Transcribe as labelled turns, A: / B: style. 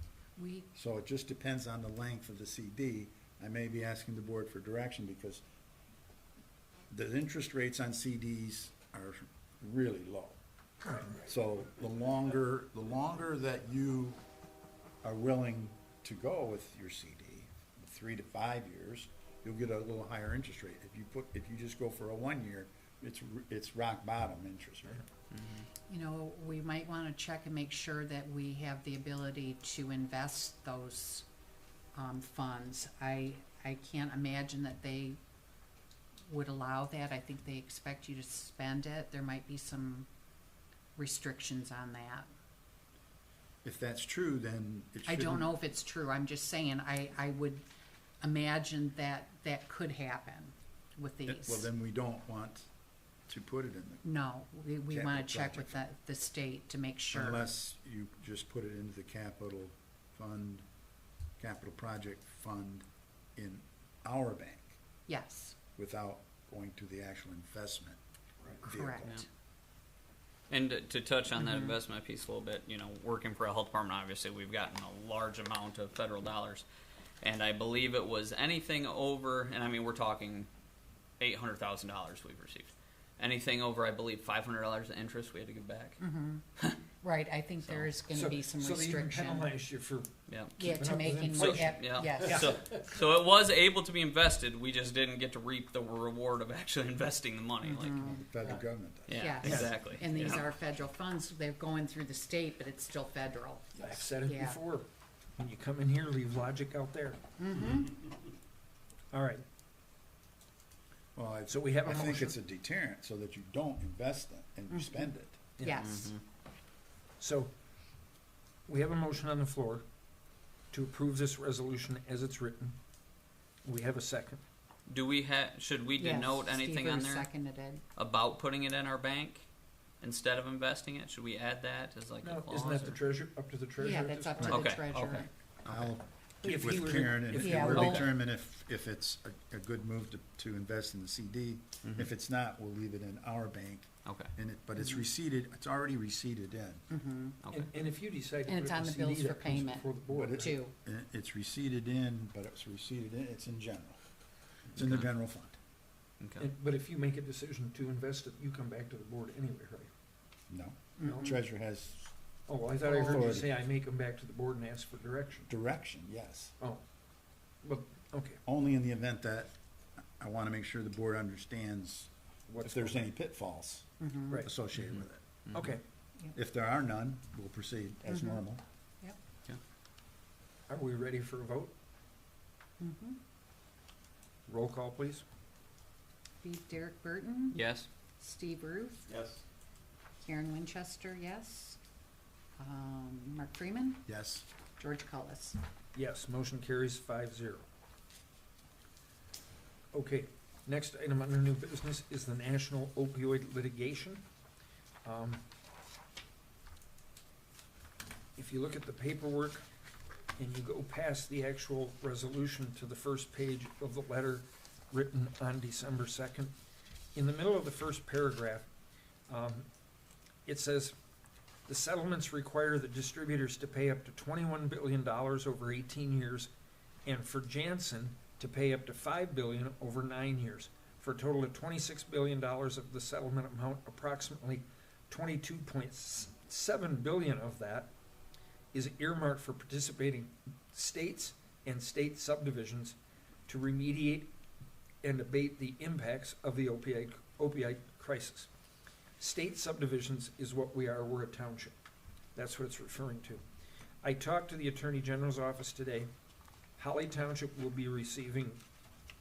A: We,
B: So it just depends on the length of the CD. I may be asking the board for direction because the interest rates on CDs are really low. So the longer, the longer that you are willing to go with your CD, three to five years, you'll get a little higher interest rate. If you put, if you just go for a one year, it's, r- it's rock bottom interest rate.
A: you know, we might want to check and make sure that we have the ability to invest those um, funds. I, I can't imagine that they would allow that. I think they expect you to spend it. There might be some restrictions on that.
B: If that's true, then it
A: I
B: shouldn't.
A: don't know if it's true. I'm just saying, I, I would imagine that that could happen with
B: Yeah, Well,
A: these.
B: then we don't want to put it in the,
A: No, we, we want
B: Capital
A: to check with the, the state to make sure.
B: unless you just put it into the capital fund, capital project fund in our bank
A: Yes,
B: without going to the actual investment vehicle.
A: correct.
C: And to, to touch on that
A: Mm-hmm.
C: investment piece a little bit, you know, working for a health department, obviously, we've gotten a large amount of federal dollars. And I believe it was anything over, and I mean, we're talking $800,000 we've received. Anything over, I believe, $500 in interest we had to give back.
A: Mm-hmm. Right, I think there is going to
D: So-
A: be some
D: So they even
A: restriction.
D: penalize you for.
C: Yeah.
A: Yeah,
D: keeping
A: to
D: up with
A: making,
D: inflation.
A: yep,
C: Yeah.
A: yes,
C: So, so it was able to be invested. We just didn't get to reap the reward of actually investing the money. Like,
B: The federal government does.
C: yeah,
A: Mm-hmm. Yes.
C: exactly.
A: and these
C: Yeah.
A: are federal funds, they're going through the state, but it's still federal.
D: I've said it
A: Yeah.
D: before. When you come in here, leave logic out there.
A: Mm-hmm.
D: All right.
B: Well, I,
D: So we have a
B: I think
D: motion. Mm-hmm.
B: it's a deterrent so that you don't invest it and you spend it.
D: Yeah.
C: Mm-hmm.
A: Yes,
D: So we have a motion on the floor to approve this resolution as it's written. We have a second.
C: Do we have? Should we
A: Yes,
C: denote anything
A: Stever
C: on there?
A: seconded it.
C: about putting it in our bank instead of investing it? Should we add that as like a
D: No,
C: clause?
D: isn't that the
C: or-
D: treasurer, up to the treasurer?
A: Yeah,
D: at
A: that's
D: this
A: up to
D: point?
A: the
C: Okay,
A: treasurer.
C: okay.
B: I'll get
D: If he
B: with
D: were-
B: Karen and
D: if
B: if
A: he were-
B: we'll determine if, if it's a, a good move to, to invest in the CD.
D: Mm-hmm.
B: If it's not, we'll leave it in our bank
C: Okay,
B: and it, but it's receded, it's already receded in.
A: Mm-hmm.
C: okay.
D: And, and if you decide. to
A: And
D: put
A: it's
D: it in
A: on the
D: CD,
A: bills
D: that
A: for
D: comes
A: payment.
D: Before the
B: But
D: board.
B: it-
A: Two.
B: It- It's receded in, but it's receded in, it's in general. It's in the
C: Okay.
B: general fund.
C: okay.
D: And- But if you make a decision to invest it, you come back to the board anyway, right?
B: No,
D: No?
A: Mm-hmm.
B: treasurer has
D: Oh, I thought I heard you
B: Authority.
D: say I make them back to the board and ask for direction.
B: direction, yes.
D: Oh, but, okay.
B: Only in the event that I want to make sure the board understands if
D: What's
B: there's
D: going Mm-hmm.
B: any pitfalls
A: Mhm.
D: Right,
B: associated with it.
C: Mm-hmm.
D: okay,
B: If there are none, we'll proceed as
D: Mm-hmm.
A: Mhm.
B: normal. Mm-hmm.
D: are we ready for a vote?
A: Mhm.
D: Roll call, please.
A: Be Derek Burton,
C: Yes,
A: Steve Ruth,
E: Yes.
A: Karen Winchester, yes. Um, Mark Freeman,
B: Yes,
A: George Cullis.
D: Yes, motion carries five zero. Okay, next item under new business is the national opioid litigation. Um, If you look at the paperwork and you go past the actual resolution to the first page of the letter written on December second, in the middle of the first paragraph, um, it says, the settlements require the distributors to pay up to twenty-one billion dollars over eighteen years, and for Janssen to pay up to five billion over nine years, for a total of twenty-six billion dollars of the settlement amount. Approximately twenty-two point seven billion of that is earmarked for participating states and state subdivisions to remediate and abate the impacts of the opioid opioid crisis. State subdivisions is what we are, we're a township. That's what it's referring to. I talked to the Attorney General's office today. Holly Township will be receiving